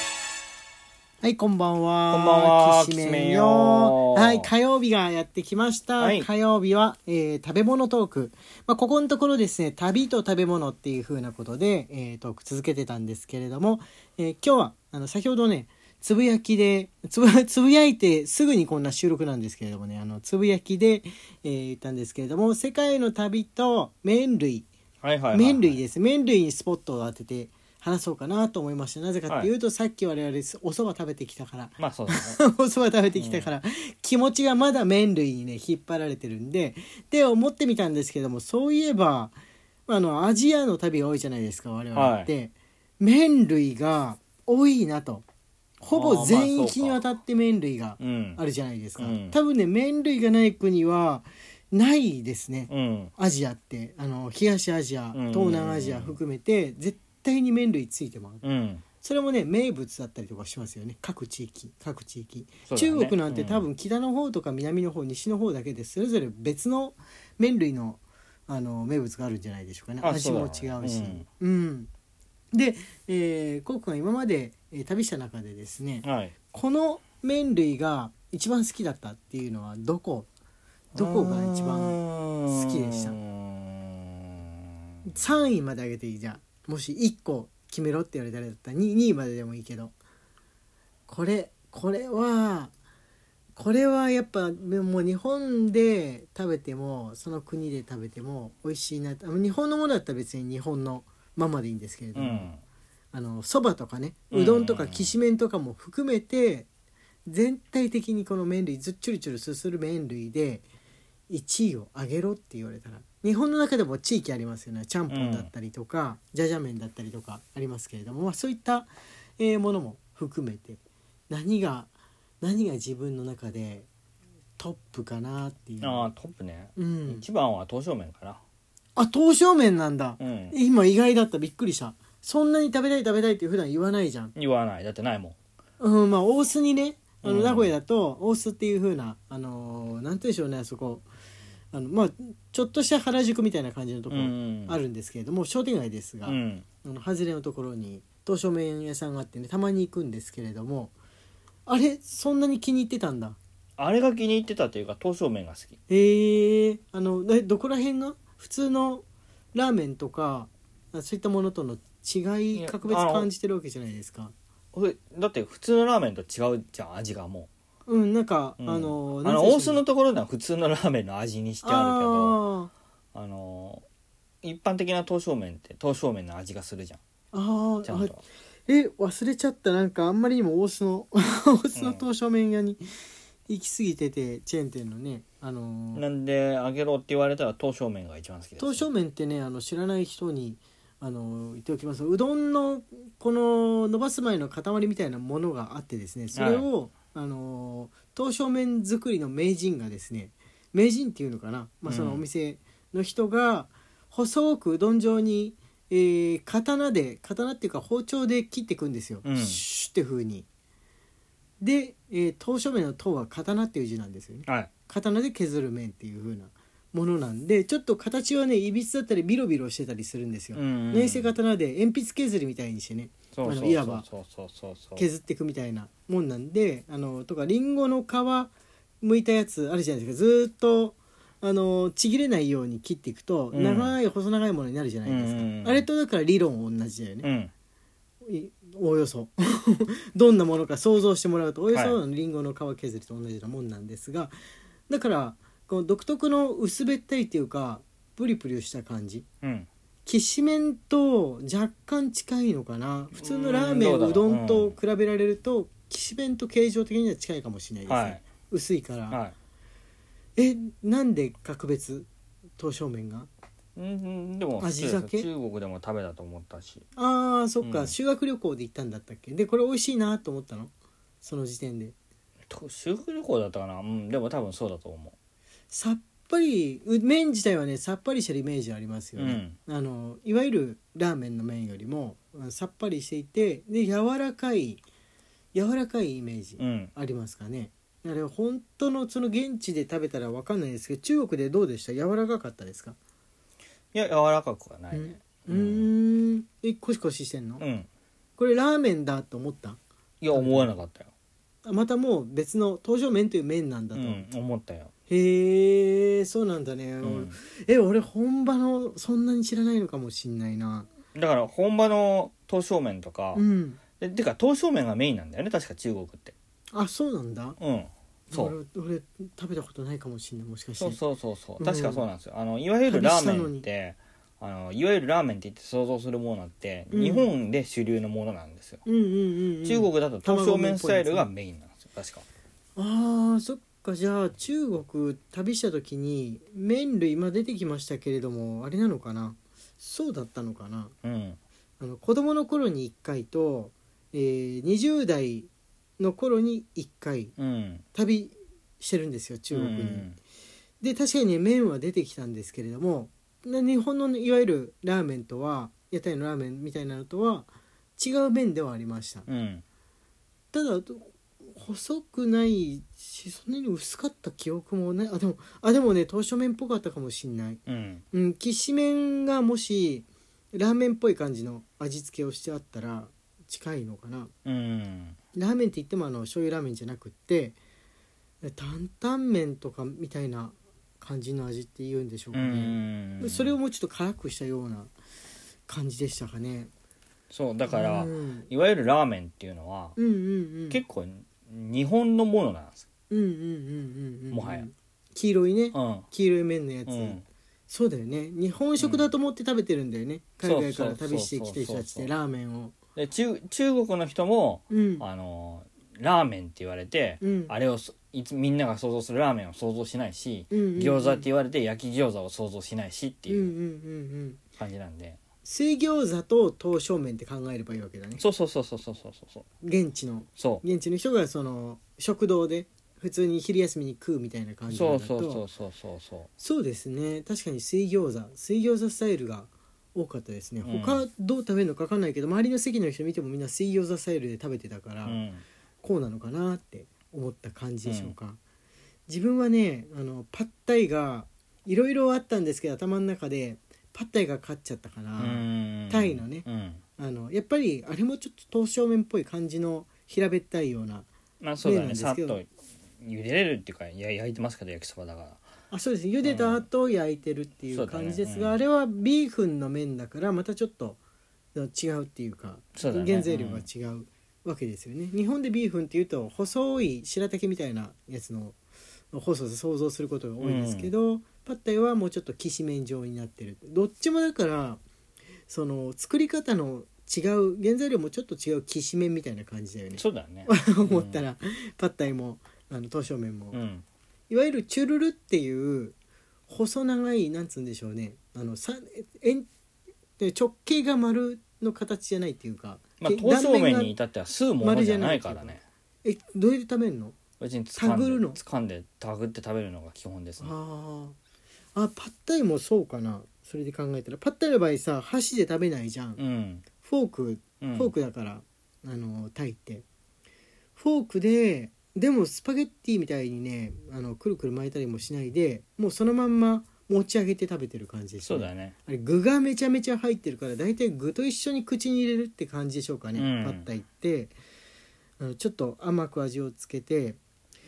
はい、こんばんは。こんばんはききししめめんんよよ。はい、火曜日がやってきました。はい火曜日は、えー食べ物トーク。まあ、ここのところですね、旅と食べ物っていう風なことで、えートーク続けてたんですけれども、えー今日は、あの、先ほどね、つぶやきで、つぶ、つぶやいてすぐにこんな収録なんですけれどもね、あの、つぶやきで、えー言ったんですけれども、世界の旅と麺類。はいはいはい麺類です麺類にスポットを当てて話そうかなと思いましたなぜかっていうと、さっき我々お蕎麦食べてきたからまあそうですね お蕎麦食べてきたから、気持ちがまだ麺類にね引っ張られてるんでで思ってみたんですけどもそういえばあのアジアの旅が多いじゃないですか我々って、麺類が多いなとほぼ全域にわたって麺類がうんあるじゃないですか、うん多分ね麺類がない国はないですね、うんアジアってあの東アジアうん東南アジア含めて絶対に麺類ついてますうんそれもね名物だったりとかしますよね各地域各地域、そうだね中国なんてうん多分北の方とか南の方西の方だけでそれぞれ別の麺類のあの名物があるんじゃないでしょうかねあ味そうだもろ違うねうしうん、で、えー、コウ君が今まで、えー旅した中でですねはいこの麺類が一番好きだったっていうのはどこどこが一番番好きでした3位まで上げていいじゃんもし1個決めろって言われたらだったら 2, 2位まででもいいけどこれこれはこれはやっぱでももう日本で食べてもその国で食べても美味しいなあの日本のものだったら別に日本のままでいいんですけれどうも、んあのそばとかねうんうどんとかきしめんとかも含めて全体的にこの麺類ずっちゅるちゅるすする麺類で1位を上げろって言われたら日本の中でも地域ありますよねちゃんぽんだったりとか、じゃじゃ麺だったりとかありますけれども、まあ、そういった、えーものも含めて何が何が自分の中でトップかなっていう。ああトップねうん、一番は刀削麺かなあ刀削麺なんだ、うん今意外だったびっくりしたそんなに食べたい食べたいって普段言わないじゃん言わないだってないもんうんまあ大須にねあのうん名古屋だと大須っていう風なあのーなんて言うんでしょうねあそこあのまあちょっとした原宿みたいな感じのところうんあるんですけれども、商店街ですが、うんあの外れのところに刀削麺屋さんがあってねたまに行くんですけれどもあれそんなに気に入ってたんだあれが気に入ってたというか刀削麺が好きへえあのえどこら辺が普通のラーメンとかあそういったものとの違いいや格別あの感じてるわけじゃないですかほいだって普通のラーメンと違うじゃん味がもうんなんか、う、うんあのあなんのて言大うんでし須ょうねのところでは普通のラーメンの味にしてあるけどあーあの一般的な刀削麺って刀削麺の味がするじゃんあちあゃんとえ忘れちゃったなんかあんまりにも大須の 大須の刀削麺屋に行き過ぎててチェーン店のねあのーなんであげろって言われたら刀削麺が一番好きです刀削麺ってねあの知らない人にあのー言っておきますうどんのこの伸ばす前の塊みたいなものがあってですねそれを、あのー刀削麺作りの名人がですね名人っていうのかな、まあ、そのお店の人が細くうどん状に、えー刀で刀っていうか包丁で切っていくんですよ、うんシュッって風に。で、えー刀削麺の刀は刀っていう字なんですよね。はい刀で削る面っていう風なものなんでちょっと形はねいびつだったりビロビロしてたりするんですよ。うん年生刀で鉛筆削りみたいにしてねそうそうあそのういわばそうそうそうそう削っていくみたいなもんなんであのとかりんごの皮剥いたやつあるじゃないですかずーっとあのちぎれないように切っていくと、うん長い細長いものになるじゃないですか、うんあれとだから理論同じだよね、うんいおおよそ どんなものか想像してもらうとおおよそのりんごの皮削りと同じようなもんなんですが、だからこの独特の薄べったりっていうかプリプリした感じうんきしめんと若干近いのかな普通のラーメうんどンううだろどうんと比べられるときしめんと形状的には近いかもしれないですね、はい薄いから、はえなんで格別刀削麺がいうんでも普味通だけです中国でも食べたと思ったしあーそっか、うん修学旅行で行ったんだったっけでこれ美味しいなと思ったのその時点でと修学旅行だったかなうんでも多分そうだと思さっぱりう麺自体はねさっぱりしてるイメージありますよね、あのいわゆるラーメンの麺よりもうんさっぱりしていてで柔らかい柔らかいイメージううんありますかね、あれ本当のその現地で食べたら分かんないですけど中国でどうでした柔らかかったですかいや柔らかくはないねうんうーんえコシコシしてんの、うんこれラーメンだと思ったいや思わなかったよ、あまたもう別の刀削麺という麺なんだうと、ん、思ったよ、へえそうなんだね、う俺ん、え俺本場のそんなに知らないのかもしんないなだから本場の刀削麺とか、うんでてか刀削麺がメインなんだよね確か中国ってあそうなんだうんそう俺俺食べたことないかもしんないもしかしてそうそうそうそううん確かそうなんですよあのいわゆるラーメンってあのいわゆるラーメンって言って想像するものって、うん日本で主流のものなんですよ、うんうんうん、うん、中国だと刀削麺スタイルがメインなんですよ確かあーそっかじゃあ中国旅した時に麺類今出てきましたけれどもあれなのかなそうだったのかなうんあの子供の頃に1回と、えー20代の頃に1回うん旅してるんですよ中国に。うんで確かにね麺は出てきたんですけれどもな日本のいわゆるラーメンとは屋台のラーメンみたいなのとは違う麺ではありました。うんただ細くないしそんなに薄かった記憶もないあでもあでもね刀削麺っぽかったかもしんない、うんうん、きしめんがもしラーメンっぽい感じの味付けをしてあったら近いのかなうんラーメンって言ってもあの醤油ラーメンじゃなくって担々麺とかみたいな感じの味って言うんでしょううかね、んそれをもうちょっと辛くしたような感じでしたかねそうだから、うん、いわゆるラーメンっていうのは、うんうんうん結構日本のものなんですうんうんうんうんうんもはや黄色いねよ、黄色い麺のやうつ、んうん、そうだよね日本食だと思って食べてるんだよね、うん海外からそうそうそうそう旅してきてる人たちってラーメンをで中中国の人も、うんあのラーメンって言われて、うんあれをそいつみんなが想像するラーメンを想像しないし、うんうんうん餃子って言われて焼き餃子を想像しないしってうんうんういうんうん感じなんで、水餃子と刀削麺って考えればいいわけだねそうそうそうそうそうそうそう現地のそう現地の人がその食堂で普通に昼休みに食うみたいな感じなそんうだとそうそうそうそうそうそうですね確かに水餃子水餃子スタイルが多かったですねうん他どう食べるのか分かんないけど周りの席の人見てもみんな水餃子スタイルで食べてたから、うんこうなのかなって思った感じでしょうか、自分はねあのパッタイがいろいろあったんですけど頭の中でパッタイが勝っちゃったから、うんタイのねうんあのやっぱりあれもちょっと刀削麺っぽい感じの平べったいようなまあそうだね麺なんですさっけどと茹でれるっていうかや焼いてますけど焼きそばだからあそうです茹でた後焼いてるっていそううだね感じですうが、んあれはビーフンの麺だからまたちょっと違うっていうかそうだね原材料が違うわけですよね、日本でビーフンっていうと細い白竹みたいなやつの細さ想像することが多いですけど、パッタイはもうちょっときしめん状になってるどっちもだからその作り方の違う原材料もちょっと違うきしめんみたいな感じだよねそうだ ね思ったら、パッタイもあの刀削麺も、うんいわゆるチュルルっていう細長いなんつうんでしょうねあのさ円で直径が丸の形じゃないっていうか、まあけ刀削麺に断が至っては吸うものじゃないからねえどうやって食べるの別に掴手繰るんでの掴んでたぐって食べるのが基本ですねあーあパッタイもそうかなそれで考えたらパッタイの場合さ箸で食べないじゃん、うんフォークうんフォークだから、あのタイってフォークででもスパゲッティみたいにねあのくるくる巻いたりもしないでもうそのまんま持ち上げて食べてる感じですそねうだねあれ具がめちゃめちゃ入ってるから大体具と一緒に口に入れるって感じでしょうかね、うんパッタイってあのちょっと甘く味をつけて